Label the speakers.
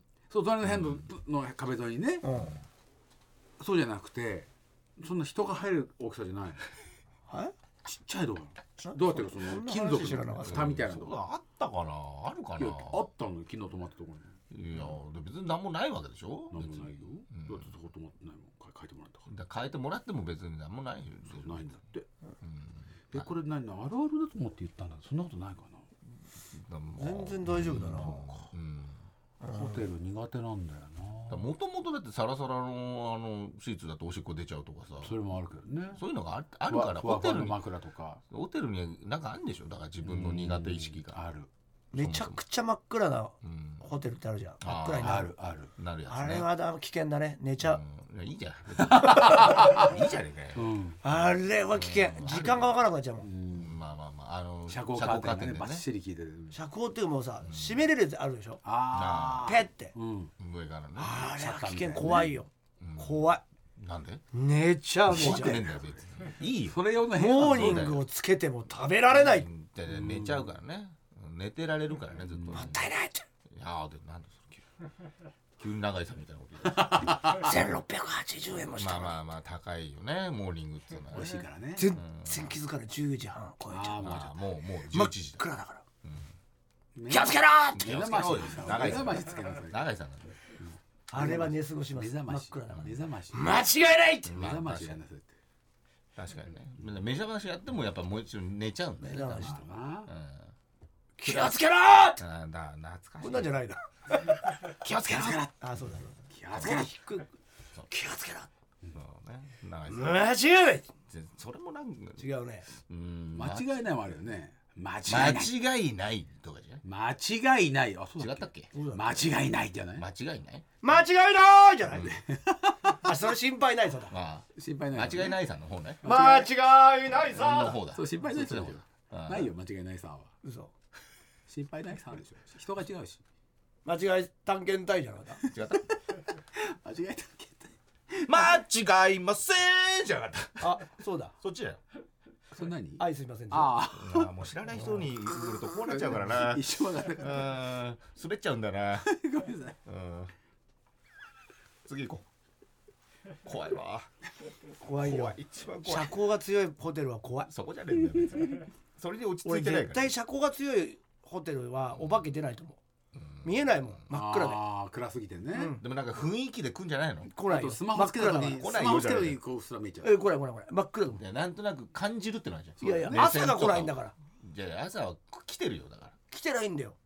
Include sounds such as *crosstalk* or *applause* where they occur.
Speaker 1: そう隣の辺の,、の壁沿いにね
Speaker 2: うん
Speaker 1: そうじゃなくてそんな人が入る大きさじゃない
Speaker 2: はい
Speaker 1: ちっちゃいド
Speaker 2: な
Speaker 1: アどうやってるその金属
Speaker 2: そんな話知らなか
Speaker 1: の
Speaker 2: った
Speaker 1: 蓋みたいな
Speaker 3: そ
Speaker 1: と
Speaker 3: う
Speaker 1: こ
Speaker 3: だあったかなあるか
Speaker 1: い
Speaker 3: な
Speaker 1: やあったのよ昨日泊まったところに
Speaker 3: いや別に何もないわけでしょ
Speaker 1: 何もないよ
Speaker 3: 別に
Speaker 1: どうやってそこ泊まってないもんか書いてもらったか
Speaker 3: だから変えてもらっても別に何もないよ
Speaker 1: らないんだって
Speaker 3: うん
Speaker 1: えこれ何あるあるだと思って言ったんだそんなことないか
Speaker 3: だからまあ
Speaker 2: 全然大丈夫だな、
Speaker 3: うん
Speaker 1: なホテル苦手なんだよな
Speaker 3: もともとだってサラサラのあのシーツだとおしっこ出ちゃうとかさ
Speaker 1: それもあるけどね
Speaker 3: そういうのがああるから
Speaker 1: ふわ
Speaker 3: ホ
Speaker 1: ふわ
Speaker 3: テ
Speaker 1: の
Speaker 3: ルに
Speaker 1: 枕とか
Speaker 3: ホテルになんかあるんでしょだから自分の苦手意識が
Speaker 1: ある
Speaker 2: めちゃくちゃ真っ暗な
Speaker 3: うん
Speaker 2: ホテルってあるじゃん
Speaker 3: ー
Speaker 2: 真っ暗にな
Speaker 1: あ
Speaker 2: る
Speaker 1: るある
Speaker 3: なるやつ
Speaker 2: あ
Speaker 3: ね
Speaker 2: れはだ危険だね寝ちゃう、
Speaker 3: うんいやいいじゃんいいじゃねえか
Speaker 1: う
Speaker 3: よ
Speaker 1: ん
Speaker 2: あれは危険時間が分からなくなっちゃうもん
Speaker 3: まあまあまああの
Speaker 1: 遮光カーテンがね
Speaker 3: 遮
Speaker 1: バ
Speaker 3: 光
Speaker 1: ッシリ効いてる
Speaker 2: 遮光っていうかもうさ閉めれるやつあるでしょ
Speaker 1: あ
Speaker 2: ペッて
Speaker 1: うん
Speaker 3: 上からね
Speaker 2: あれは危
Speaker 1: シャッター
Speaker 2: 険
Speaker 1: みたいなね
Speaker 2: 怖いよ怖い
Speaker 3: なんで
Speaker 2: 寝ちゃう寝
Speaker 3: 怖
Speaker 2: ち
Speaker 3: く
Speaker 2: ゃう
Speaker 3: ねえんだよ別にいいよ
Speaker 1: それ用の部屋
Speaker 2: モ
Speaker 1: な
Speaker 2: ー
Speaker 1: の
Speaker 2: ニングをつけても食べられないも
Speaker 3: って寝ちゃうからね寝てられるからねずっとも
Speaker 2: ったいないって
Speaker 3: いやーでなんでそれ急に急に *laughs* 長井さんみたいなこと
Speaker 1: *laughs*
Speaker 3: 言って
Speaker 2: 1680円もした
Speaker 3: まあ
Speaker 2: の
Speaker 3: まあまあ高いよねモーニングっていうのはね
Speaker 1: 美味しいからね
Speaker 2: 全然気づかない10時半超えちゃ
Speaker 1: あ
Speaker 2: う
Speaker 1: あもう
Speaker 3: あーもうもう
Speaker 2: 真
Speaker 3: 11
Speaker 2: っ
Speaker 3: 時だ
Speaker 2: 暗だから
Speaker 1: 目
Speaker 2: 気をつけろーって
Speaker 1: 目覚まし
Speaker 3: 長
Speaker 1: 目
Speaker 3: い
Speaker 1: 覚ましつけなさい
Speaker 3: 長井さんが
Speaker 2: あれは寝過ごしま
Speaker 1: 目
Speaker 2: す
Speaker 1: 覚
Speaker 2: 真
Speaker 1: ま
Speaker 2: っ
Speaker 1: し
Speaker 2: 暗だから
Speaker 1: 目覚まし
Speaker 2: 間違いないって
Speaker 1: 目覚ましやんなさいって
Speaker 3: 確かにねみんな目覚ましやってもやっぱもう一度寝ちゃうんだよね
Speaker 2: 目覚まし
Speaker 3: 多分
Speaker 1: な
Speaker 3: うん
Speaker 2: 気をつけろーって
Speaker 3: あーだ懐かし
Speaker 2: こ
Speaker 3: い
Speaker 2: んなんじゃないな
Speaker 1: 気をつけろ
Speaker 2: あそうだね
Speaker 1: 気をつけろ
Speaker 2: 低く気をつけろ
Speaker 3: そうね長井さん
Speaker 2: 間違い
Speaker 3: ぜそれもなんか
Speaker 2: 違うね
Speaker 3: うん
Speaker 1: 間違いないもあるよね間違いない
Speaker 3: 間違いないとかじゃない
Speaker 1: 間違いないあそう
Speaker 3: 違
Speaker 1: だ
Speaker 3: ったっけ
Speaker 1: 間違いないじゃない
Speaker 3: 間違いない
Speaker 2: 間違いないじゃないあそれ心配ないさだ
Speaker 3: ま
Speaker 1: 心配な
Speaker 3: あ
Speaker 1: い
Speaker 3: 間違いないさんの方ね
Speaker 2: 間違いない
Speaker 3: の
Speaker 2: さ
Speaker 3: 方だ
Speaker 1: そう心配ない人だよ
Speaker 3: そっちの方だ
Speaker 1: ないよ間違いないさんは
Speaker 2: 嘘
Speaker 1: 心配ないさんでしょ人が違うし
Speaker 2: 間違い探検隊じゃなかった
Speaker 3: 違った
Speaker 1: 間違いだけ
Speaker 3: 間違いませんじゃなかった
Speaker 2: あそうだ
Speaker 3: そっちだよ
Speaker 1: それ何
Speaker 2: はいすいません
Speaker 1: あ
Speaker 3: うわもう知らない人に言るとこうなっちゃうからな
Speaker 1: あ一緒わからな
Speaker 3: う
Speaker 1: かっ
Speaker 3: ん滑っちゃうんだな
Speaker 1: たごめんな
Speaker 3: *laughs*
Speaker 1: さい
Speaker 3: うん次行こう怖いわ
Speaker 2: 怖いよ
Speaker 3: 怖い一番怖
Speaker 2: 車
Speaker 3: い
Speaker 2: 高が強いホテルは怖い
Speaker 3: そこじゃねえんだよ別にそれで落ち着
Speaker 2: 俺
Speaker 3: いてない
Speaker 2: 絶
Speaker 3: から
Speaker 2: 対車高が強いホテルはお化け出ないと思う見えないもん真っ暗で
Speaker 1: ああ暗すぎてね
Speaker 2: ん
Speaker 3: でもなんか雰囲気で来んじゃないの
Speaker 2: 来
Speaker 1: あ
Speaker 2: ない
Speaker 1: と
Speaker 2: よ
Speaker 1: スマホつけた
Speaker 2: 真
Speaker 1: 時
Speaker 2: っ暗
Speaker 1: に
Speaker 2: だか
Speaker 3: 来
Speaker 1: ス
Speaker 3: ない
Speaker 1: マ
Speaker 3: よ
Speaker 1: ホつけた時にこううっすら見えちゃ
Speaker 2: らえ
Speaker 1: う
Speaker 2: 来ない来ない来ない真っ暗だもん
Speaker 3: いやなんとなく感じるってのはじゃん
Speaker 2: いやいや
Speaker 3: そうだね
Speaker 2: 朝が来ないんだから
Speaker 3: じゃあ朝は来てるよだから
Speaker 2: 来てないんだよ